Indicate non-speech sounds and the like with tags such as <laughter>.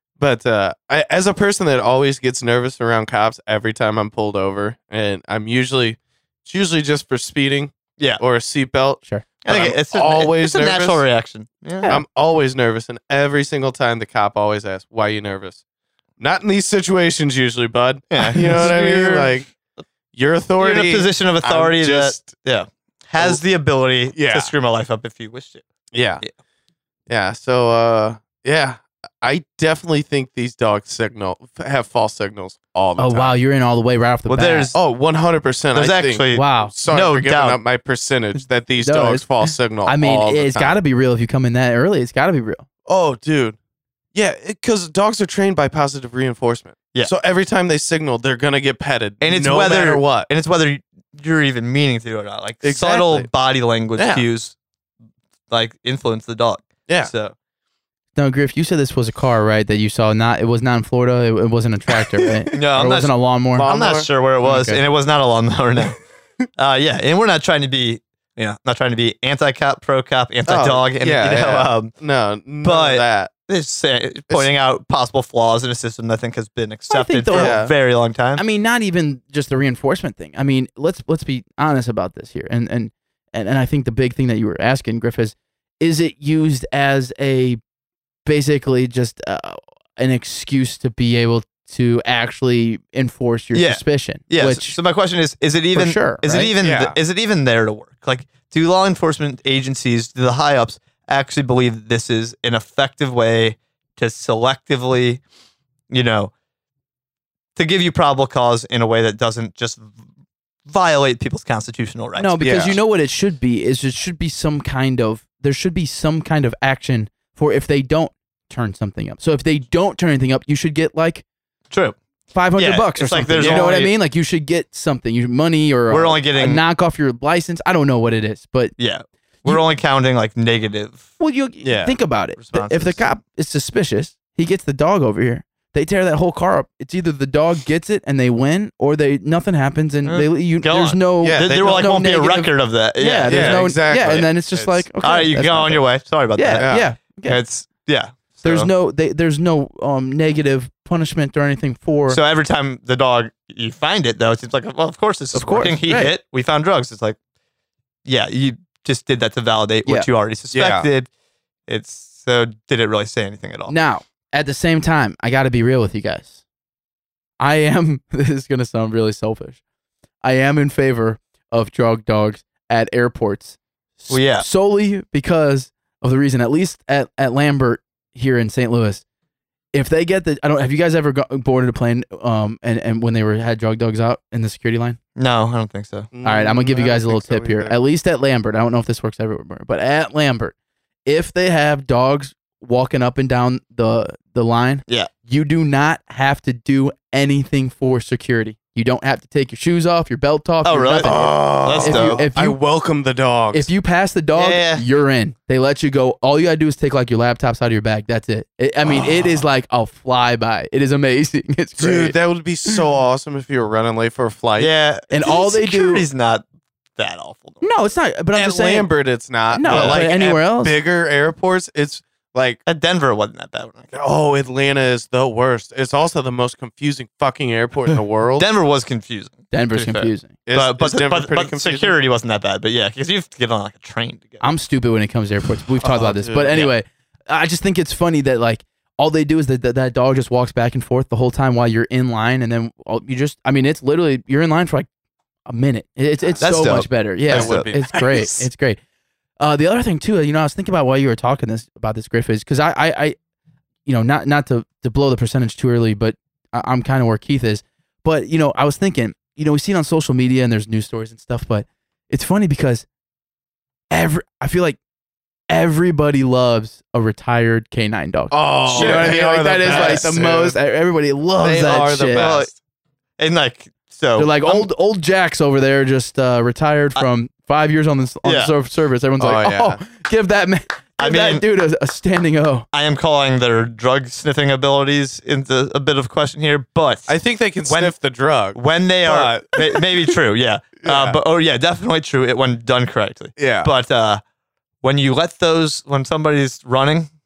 <laughs> but uh, I, as a person that always gets nervous around cops every time I'm pulled over, and I'm usually, it's usually just for speeding. Yeah. or a seatbelt. Sure. I think I'm it's an- always it's a nervous. natural reaction. Yeah. I'm always nervous, and every single time the cop always asks, "Why you nervous?" Not in these situations usually, bud. Yeah. <laughs> you know what I mean. You're- Like your You're in authority, a position of authority I'm that just yeah has the ability Yeah. to screw my life up if you wish to. yeah. Yeah. yeah, So, uh, yeah, I definitely think these dogs signal have false signals all the Oh time. wow, you're in all the way right off the Well, bat. there's- Oh, one hundred percent. There's I think- actually wow. sorry no for giving doubt. up my percentage that these No, dogs it's- false signal. I all mean, the it's time. got to be real if you come in that early. It's got to be real. Oh, dude. Yeah, because dogs are trained by positive reinforcement. Yeah. So every time they signal, they're gonna get petted, And it's no whether- matter what. and it's whether you're even meaning to or not. Like subtle Exactly. body language Yeah. cues, like influence the dog. Yeah. So No, Griff, you said this was a car, right? That you saw not. It was not in Florida. It, it wasn't a tractor, <laughs> right? No, Or I'm it not wasn't a lawnmower. Lawn- I'm not Lawnmower? sure where it was, Okay. and it was not a lawnmower. No. uh, yeah, and we're not trying to be, you know, not trying to be anti-cop, pro-cop, anti-dog, and yeah, you know, yeah. um, no, none of But- that. it's, saying- it's pointing out possible flaws in a system that I think has been accepted the- for Yeah. a very long time. I mean, not even just the reinforcement thing. I mean, let's let's be honest about this here. And and and, and I think the big thing that you were asking, Griff, is is it used as a basically just uh, an excuse to be able to actually enforce your Yeah. suspicion? yeah. Which so my question is: Is it even? for sure Is right? it even? Yeah. is it even there to work? Like, do law enforcement agencies, do the high ups actually believe that this is an effective way to selectively, you know, to give you probable cause in a way that doesn't just violate people's constitutional rights? No, because Yeah. you know what it should be is it should be some kind of there should be some kind of action for if they don't turn something up. So if they don't turn anything up, you should get like true. five hundred Yeah, bucks or it's like something. there's you know what I only- mean? Like you should get something, you money or We're a, only a getting knock off your license. I don't know what it is, but yeah. We're You- only counting like negative. well, you Yeah. think about it. The- If the Responses. cop is suspicious, he gets the dog over here. They tear that whole car up. It's either the dog gets it and they win, or they nothing happens and Mm, they you, go there's on. no Yeah, there they there will don't- like no won't be a negative- record of that. yeah, Yeah. there's yeah, no exactly. yeah, and then it's just It's- like okay, All right, you that's go not on bad. your way. Sorry about that. yeah, Yeah. yeah. yeah. It's yeah. There's So- no they, there's no um, negative punishment or anything for. So every time the dog you find it though, it seems like well, of course this is Of course, working. He right. hit. We found drugs. It's like, yeah, you just did that to validate what you already suspected. It's so did it really say anything at all? now, at the same time, I got to be real with you guys. I am. <laughs> This is gonna sound really selfish. I am in favor of drug dogs at airports. s- Well, yeah. Solely because of the reason, at least at, at Lambert here in St. Louis, if they get the, I don't. Have you guys ever go, boarded a plane? Um, and and when they were had drug dogs out in the security line. No, I don't think so. Mm. All right, I'm gonna give you I don't guys a little think so tip here. either. At least at Lambert, I don't know if this works everywhere, but at Lambert, if they have dogs walking up and down the the line, Yeah. you do not have to do anything for security. You don't have to take your shoes off, your belt off. Oh, your really? nothing. That's if dope. you, if I you welcome the dogs. if you pass the dog, Yeah. you're in. They let you go. All you gotta do is take like your laptops out of your bag. That's it. It- I mean, it is like a flyby. It is amazing. <laughs> It's Dude, great. that would <clears throat> be so awesome if you were running late for a flight. Uh, yeah. and all they do- Security's not that awful. no, it's not. But I'm At just saying. Lambert, it's not. No, but but like anywhere at else. bigger airports, it's like, At Uh, Denver, it wasn't that bad. When I got- oh, Atlanta is the worst. It's also the most confusing fucking airport <laughs> in the world. Denver was confusing, Denver's Pretty fair. confusing. Is- but but, is Denver but, pretty but confusing? security wasn't that bad. But yeah, because you have to get on like a train to go. I'm stupid when it comes to airports. We've talked Oh, about this, dude. but anyway, I just think it's funny that like all they do is that that, that dog just walks back and forth the whole time while you're in line, and then all, you just I mean it's literally you're in line for like a minute. It- It's it's That's so dope. much better. Yeah, That's it's, dope. it's <laughs> great. It's great. Uh, the other thing too, you know, I was thinking about while you were talking this about this Griff is because I, I I you know not not to to blow the percentage too early, but I, I'm kind of where Keith is. But you know, I was thinking, you know, we see it on social media and there's news stories and stuff, but it's funny because every I feel like everybody loves a retired canine dog. Oh, you know what I they mean? are Like, that is best, like the dude. most. e, Everybody loves They that are shit. the best. and like so, They're like I'm- old old Jacks over there, just uh, retired from five years on this on Yeah. the ser- service. Everyone's Oh, like, yeah. oh, give that man, give I mean- that dude a, a standing O. I am calling their drug sniffing abilities into a bit of question here, but I think they can When- sniff the drug. when they are may, maybe true, <laughs> yeah, Yeah. Uh, but oh yeah, definitely true. It when done correctly, yeah. but uh, when you let those when somebody's running